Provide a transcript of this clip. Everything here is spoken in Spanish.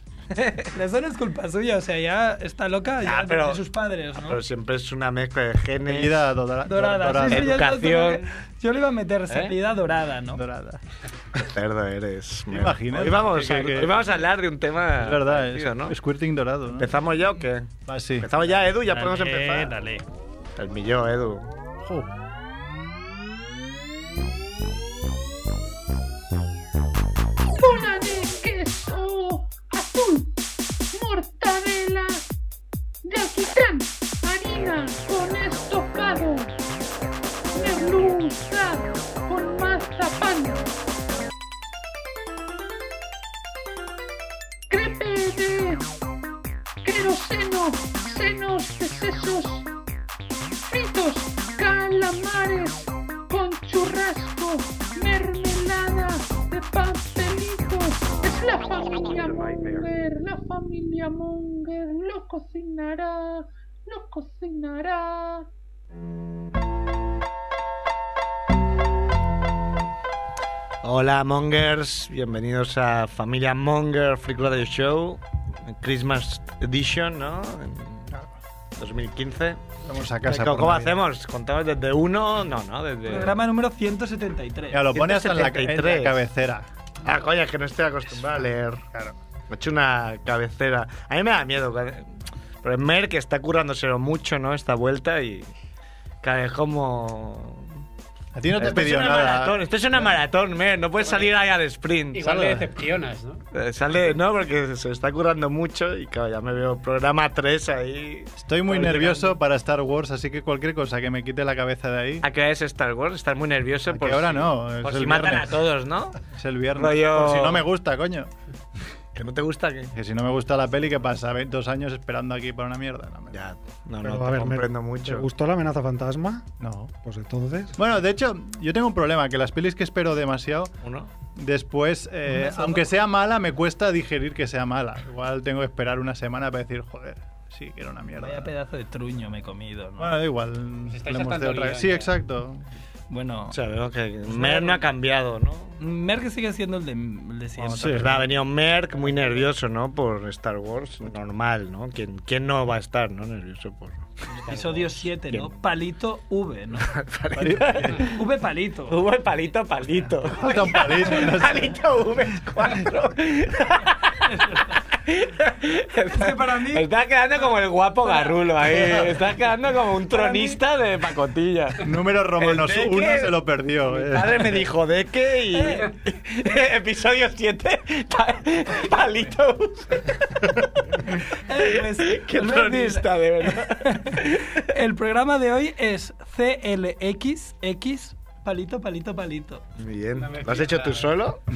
Pero Eso no es culpa suya, o sea, ya está loca ya Ah, pero- de sus padres, ¿no? Pero siempre es una mezcla de genes. Apellida Dora- Dorada. Dorada. sí, sí, ya está- Educación. ¿Eh? Yo le iba a meter salida dorada, ¿no? Dorada. Qué cerdo eres. ¿Te imaginas? Hoy vamos, eh, Que- que- hoy vamos a hablar de un tema. Es verdad, Ah, parecido, es ¿no? squirting dorado, ¿no? ¿Empezamos ya o qué? Va, sí. ¿Empezamos ya, Edu? ¿Ya Dale, podemos empezar? dale. El millón, Edu. Jo. bola de queso azul, mortadela de alquitrán, harina con estofado, merluza con mazapán, crepe de queroseno, senos de sesos, fritos, calamares con churrasco, mermelada de pastelito. Es la familia Munger, la familia Munger lo cocinará, lo cocinará. Hola Mongers, bienvenidos a Familia Monger Freak Radio Show, Christmas Edition, ¿no? En 2015. Vamos a casa. ¿Cómo, por cómo Navidad. hacemos? ¿Contamos desde uno? No, no, desde... Programa número 173. Ya lo pone hasta en la, ca- en la 173. cabecera. Ah, coño, es que no estoy acostumbrado a leer. Claro. Me he hecho una cabecera. A mí me da miedo. ca- Pero es Mer que está currándoselo mucho, ¿no? Esta vuelta y... Claro, es como... A ti no te he esto, es pedido una maratón, nada. esto es una maratón, Mer. No puedes salir ahí al sprint. Igual le ¿sabes? decepcionas, ¿no? Eh, Sale, no, porque se está currando mucho y claro, ya me veo programa 3 ahí. Estoy muy Estoy nervioso para Star Wars, así que cualquier cosa que me quite la cabeza de ahí ¿A qué hora es Star Wars? Estás muy nervioso ¿A qué por hora si, no? Es por el si matan viernes. a todos, ¿no? es el viernes. Rollo- Por si no me gusta, coño. Que no te gusta que... Que si no me gusta la peli, ¿qué pasa? Ve- Dos años esperando aquí para una mierda. No, me- Ya, no, Pero, no, a te ver, me- comprendo ¿Te mucho. gustó la amenaza fantasma? no. Pues entonces. Bueno, de hecho, yo tengo un problema, que las pelis que espero demasiado, ¿Uno? después, eh, aunque sea mala, me cuesta digerir que sea mala. Igual tengo que esperar una semana para decir, joder, sí, que era una mierda. Vaya pedazo de truño me he comido, ¿no? Bueno, da igual. estáis hablemos hartando de otra. lío Sí, ya. exacto. Bueno, Sabemos que Merck no ha cambiado, ¿no? Merck sigue siendo el de, el de siempre. Sí. Es verdad, ha venido Merck muy nervioso, ¿no? Por Star Wars, normal, ¿no? ¿Quién, quién no va a estar, ¿no? Nervioso por. Episodio 7, ¿no? Palito V, ¿no? Falta V palito. Hubo el palito, palito. un palito. no sé. Palito V4. Es que para mí- Estás quedando como el guapo garrulo ahí. Estás quedando como un tronista de pacotilla. Número romanos El de uno que- se lo perdió. Mi eh. padre me dijo de qué y. Episodio 7, pa- palito. Eh, pues, qué Reddit. tronista, de verdad. El programa de hoy es CLXX, palito, palito, palito. Bien. No me ¿Lo has hecho tú fijaba. solo?